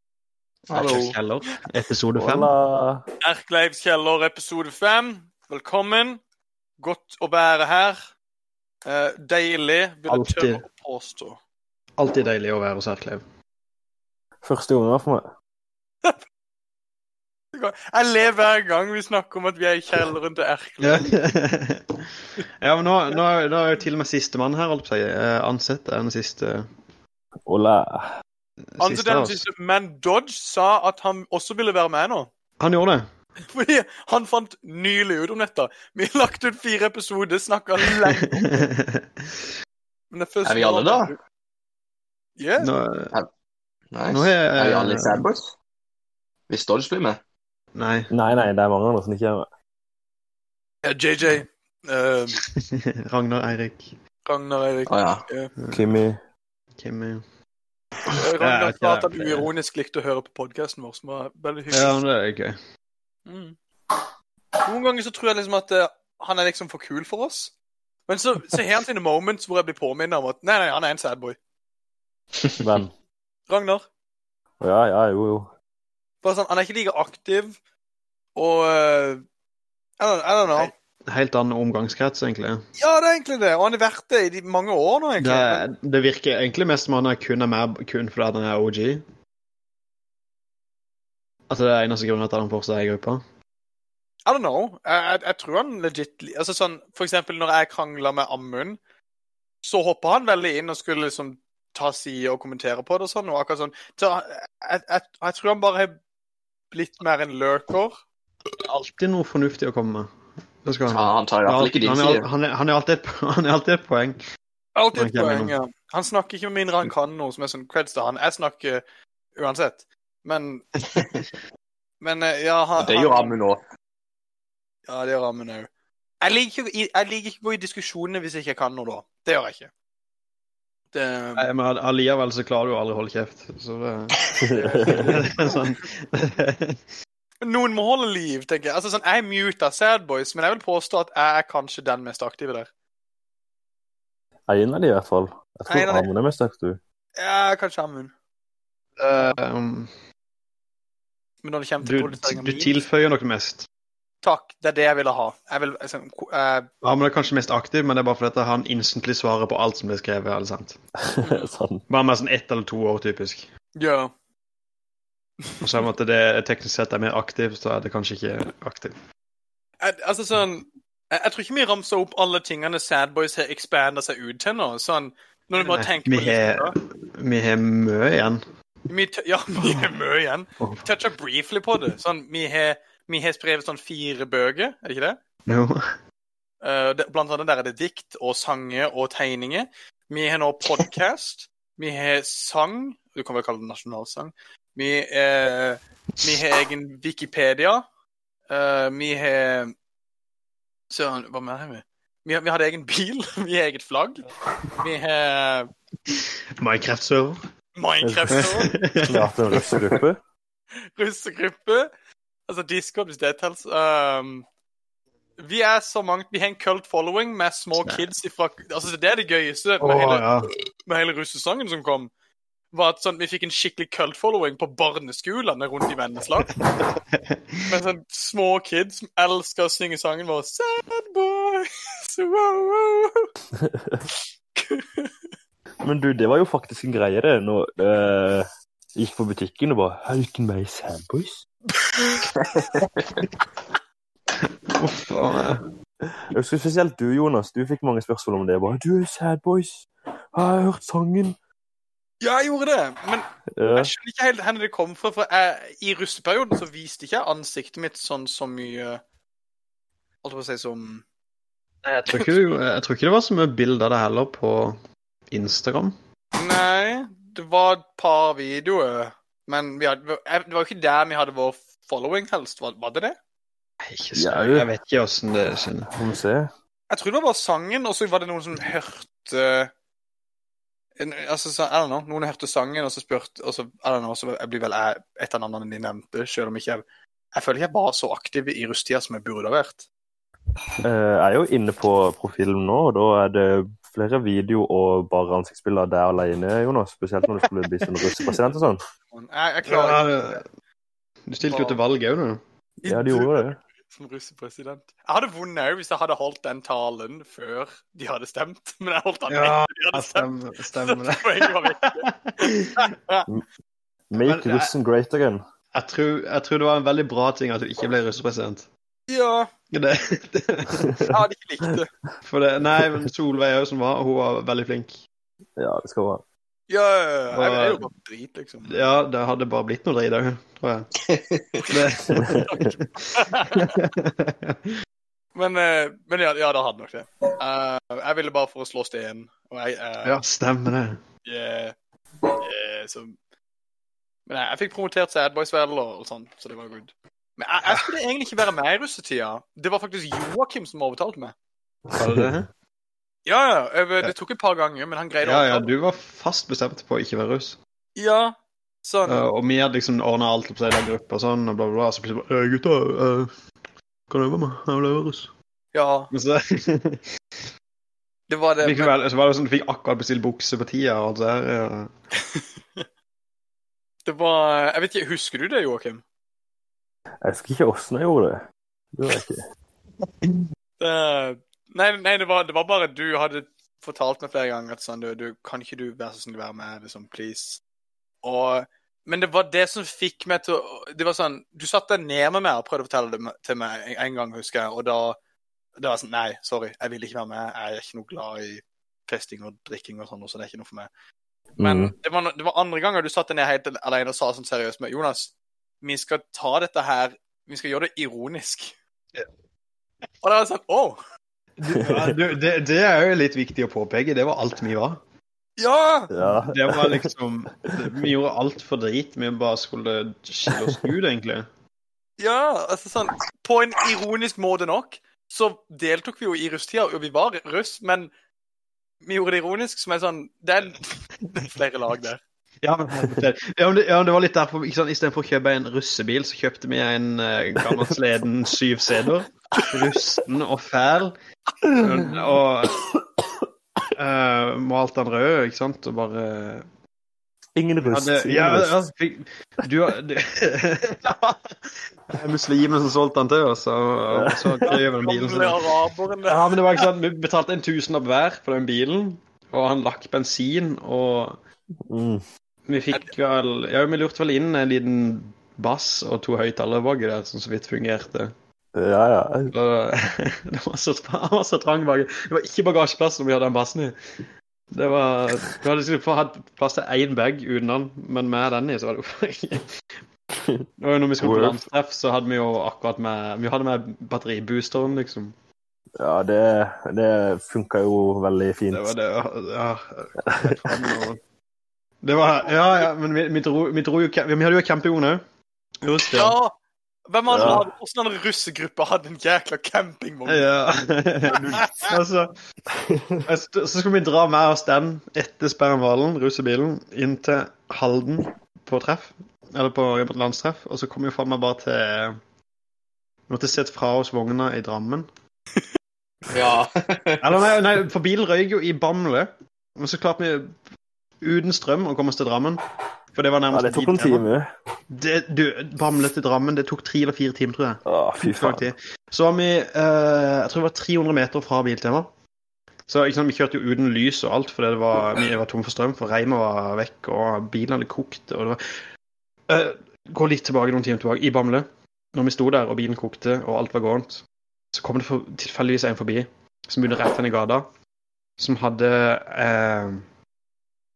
Hallo. Kjeller, episode fem. Erkleivs kjeller, episode fem. Velkommen. Godt å være her. Eh, deilig, vil jeg tørre å påstå. Alltid deilig å være hos Erkleiv. Første ganger for meg. Jeg ler hver gang vi snakker om at vi er i kjelleren til Erkleiv. ja men nå, nå, nå er jo til og med sistemann her, holdt på å si. Eh, Ansett er den siste. Hola. Altså, siste men Dodge sa at han også ville være med nå. Han gjorde det. Fordi han fant nylig ut om dette. Vi har lagt ut fire episoder, snakka lenge om det. Men det første Er vi alle da? Ja. Nå, Nice. nå er, Er vi alle i Boys? Hvis Dodge blir med? Nei. Nei, nei, det er mange andre som ikke er med. JJ. Uh, Ragnar, Eirik, Ragnar Eirik. Ah, ja. Kimmy. Kim eh, Eh, Ragnar Ja, sa at han uironisk likte å høre på podkasten vår, som var veldig hyggelig. Ja, men det er gøy. Mm. Noen ganger så tror jeg liksom at uh, han er liksom for kul for oss. Men så, så har han sine moments hvor jeg blir påminnet om at nei, nei, han er en sad boy. Hvem? Ragnar. Ja, ja, jo, jo. Bare sånn, Han er ikke like aktiv, og uh, I don't, I don't know. Helt annen omgangskrets, egentlig. Ja, det er egentlig det. Og han har vært det i de mange år nå, egentlig. det virker egentlig mest som han er kun er med kun fordi han er OG. Altså, det er eneste grunnen til at han fortsatt er i gruppa. I don't know. Jeg, jeg, jeg tror han legit altså sånn, For eksempel når jeg krangla med Amund, så hoppa han veldig inn og skulle liksom ta side og kommentere på det og sånn. og akkurat sånn. Så jeg, jeg tror han bare har blitt mer en lurker. Alltid noe fornuftig å komme med. Det skal Ja, han. han tar i hvert fall ikke din side. han, han, er alltid et, han er alltid et poeng. Alltid et poeng, ja. Han snakker ikke med mindre han kan noe som er sånn creds til han. Jeg snakker uansett. Men Men eh, ja han, Det gjør Amund òg. Ja, det gjør Amund òg. Jeg liker ikke jeg liker ikke å gå i diskusjoner hvis jeg ikke kan noe, da. Det gjør jeg ikke. Det, Nei, Men allikevel så klarer du aldri å holde kjeft. Så det, det er sånn Noen må holde liv, tenker jeg. Altså, sånn, jeg er mute av Sad Boys, men jeg vil påstå at jeg er kanskje den mest aktive der. En av de i hvert fall. Jeg tror. Amund er mest aktiv. Ja, kanskje Amund. um, Men når det kommer til produsering du tilføyer noe mest. Takk, det er det jeg ville ha. Jeg vil altså, uh, Ja, men er kanskje mest aktiv, men det er bare fordi han instantly svarer på alt som blir skrevet. Eller sant? sånn. Bare med sånn ett eller to år, typisk. Ja. Og er det at det teknisk sett er mer aktiv, så er det kanskje ikke aktiv. Altså sånn jeg, jeg tror ikke vi ramser opp alle tingene Sad Boys har expanda seg ut til nå. Sånn, når du bare tenker Nei, på Vi har mye igjen. vi, Ja, vi har mye igjen. Toucha briefly på det. Sånn, vi har, vi har skrevet sånn fire bøker, er det ikke det? Jo. Uh, det, blant annet der er det dikt og sanger og tegninger. Vi har nå podkast. Vi har sang. Du kan vel kalle det nasjonalsang. Vi, eh, vi har egen Wikipedia. Eh, vi har Søren, hva mer har vi? Vi, har- vi hadde egen bil. Vi har eget flagg. Vi har Minecraft-server. Minecraft. Klart en russegruppe. russegruppe. Altså Discord, hvis det telles. Um, vi er så mange Vi har en cult following med små kids ifra Altså, det er det gøyeste med, oh, hele, ja. med hele russesangen som kom. Var at sånn, Vi fikk en skikkelig cult following på barneskolene rundt i Vennesla. Med sånn små kids som elsker å synge sangen vår Sad boys, wow, wow. Men du, det var jo faktisk en greie, det. Når uh, gikk på butikken og bare Hvilken Sad Boys'. Uff. Jeg husker spesielt du, Jonas. Du fikk mange spørsmål om det. Bare, du er Sad Boys. Jeg har hørt sangen. Ja, jeg gjorde det. Men Jeg skjønner ikke helt hvor det kom fra. For jeg, I russeperioden så viste ikke jeg ansiktet mitt sånn så mye Holdt på å si som Jeg tror, ikke, jeg tror ikke det var så mye bilder av det heller på Instagram. Nei, det var et par videoer. Men vi hadde, det var jo ikke der vi hadde vår following helst. Var, var det det? Ikke så, jeg vet ikke åssen det er. Får vi se. Jeg tror det var bare sangen, og så var det noen som hørte altså, så, I don't know, Noen hørte sangen, og så spurte og så, I don't know, så jeg blir vel jeg et av navnene de nevnte, selv om ikke jeg Jeg føler ikke jeg var så aktiv i rusttida som jeg burde ha vært. Eh, jeg er jo inne på profilen nå, og da er det flere video- og bare ansiktsbilder av deg alene, Jonas. Spesielt når du skulle bli sånn russepresident og sånn. Jeg, jeg klarer ikke Ja, du stilte jo til valg òg, du. Ja, de gjorde det. Som russepresident. Jeg hadde vunnet òg hvis jeg hadde holdt den talen før de hadde stemt. Men jeg holdt den Ja, etter de hadde stemt. Stemmer, stemmer det. Make Men, Russen great again. Jeg tror, jeg tror det var en veldig bra ting at du ikke ble russepresident. Ja, Det, det, jeg hadde ikke likt det. for det, nei, men Solveig òg, som var, hun var veldig flink. Ja, det skal hun være. Ja, ja, ja. Jeg er jo bare drit, liksom. Ja, det hadde bare blitt noe dritt òg, tror jeg. Men, eh, men ja, ja, det hadde nok det. Uh, jeg ville bare for å slå. Og jeg eh, Ja, stemmer det. yeah, yeah, så Men jeg, jeg fikk promotert Sad Boys vel, og, og sånn, så det var good. Men jeg, jeg skulle egentlig ikke være med i russetida. Det var faktisk Joakim som overtalte meg. Var det det? Ja, ja. Det tok et par ganger, men han greide Ja, å ja, ja, du var fast bestemt på å ikke være russ. Ja, sånn. Uh, og vi hadde liksom ordna alt opp til i den gruppa og sånn, og bla, bla, bla. Så plutselig bare «Øh, Gutta, uh, kan du øve meg? Jeg vil øve russ. Ja, Men så det var det. vel, så var det sånn, du fikk akkurat bestilt bukse på tida og alt det der. Ja. Det var Jeg vet ikke, husker du det, Joakim? Jeg husker ikke åssen jeg gjorde det. Det var jeg ikke. Det, nei, nei det, var, det var bare du hadde fortalt meg flere ganger at sånn, du, du kan ikke du være så snill å være med, liksom, please. Og, men det var det som fikk meg til å Det var sånn Du satte deg ned med meg og prøvde å fortelle det til meg en, en gang, husker jeg, og da det var sånn Nei, sorry, jeg vil ikke være med. Jeg er ikke noe glad i festing og drikking og sånn, så det er ikke noe for meg. Men Mm. det, var, det var andre ganger du satt deg ned helt alene og sa sånn seriøst med Jonas, vi skal ta dette her Vi skal gjøre det ironisk. Yeah. Og da var det sånn Å! Ja, du, det, det er jo litt viktig å påpeke. Det var alt vi var. Ja! Ja. Det var liksom Vi gjorde alt for drit. Vi bare skulle skille oss ut, egentlig. Ja, altså sånn På en ironisk måte nok, så deltok vi jo i russtida, og vi var russ, men vi gjorde det ironisk, som er sånn Det er, det er flere lag der. Ja, men, ja, men det, ja, men det var litt derfor ikke sant? Istedenfor å kjøpe en russebil, så kjøpte vi en uh, gammel sleden syvseter. Rusten og fæl. Og uh, malt den rød, ikke sant, og bare Ingen rust. ingen ja, rust. ja, fikk, du har du, Muslimer som solgte den til oss, og, og så krøv den bilen. Sin. Ja, men det var ikke sant, Vi betalte en tusenlapp hver på den bilen, og han lakk bensin, og Mm. Vi fikk vel Ja, vi lurte vel inn en liten bass og to høyttalere baki der, som så vidt fungerte. Ja, ja. Og det var så, det var så trang baki. Det var ikke bagasjeplass når vi hadde den bassen i. Det var Du hadde sikkert hatt plass til én bag uten den, men med den i, så var det jo ikke Og når vi skulle på landstreff, så hadde vi jo akkurat med Vi hadde med batteriboosteren, liksom. ja det, det funka jo veldig fint. Det var det Ja. ja. Det var Ja, ja, men vi, vi, dro, vi dro jo Vi hadde jo campingvogn òg. Just det. Ja! Hvem hadde Ja. hadde Hvordan en russegruppe hadde en jækla campingvogn? Ja. altså, så så skulle vi dra med oss den etter Sperrenhvalen, russebilen, inn til Halden på treff. Eller på på landstreff. Og så kom vi faen meg bare til Vi måtte sett fra oss vogna i Drammen. Ja. Eller nei, nei for bilen røyk jo i Bamble. Men så klarte vi uten strøm å komme oss til Drammen. For det var nærmest Ja, det tok en time. Det, du, Bamble til Drammen, det tok tre eller fire timer, tror jeg. Å, fy faen. Så var vi eh, Jeg tror det var 300 meter fra Biltema. Så liksom, Vi kjørte jo uten lys og alt, fordi det var, vi var tomme for strøm. For reimen var vekk, og bilen hadde kokt. og det var... Eh, gå litt tilbake noen timer tilbake. I Bamble, når vi sto der og bilen kokte og alt var gåent, så kom det for, tilfeldigvis en forbi som begynte rett inn i gata, som hadde eh,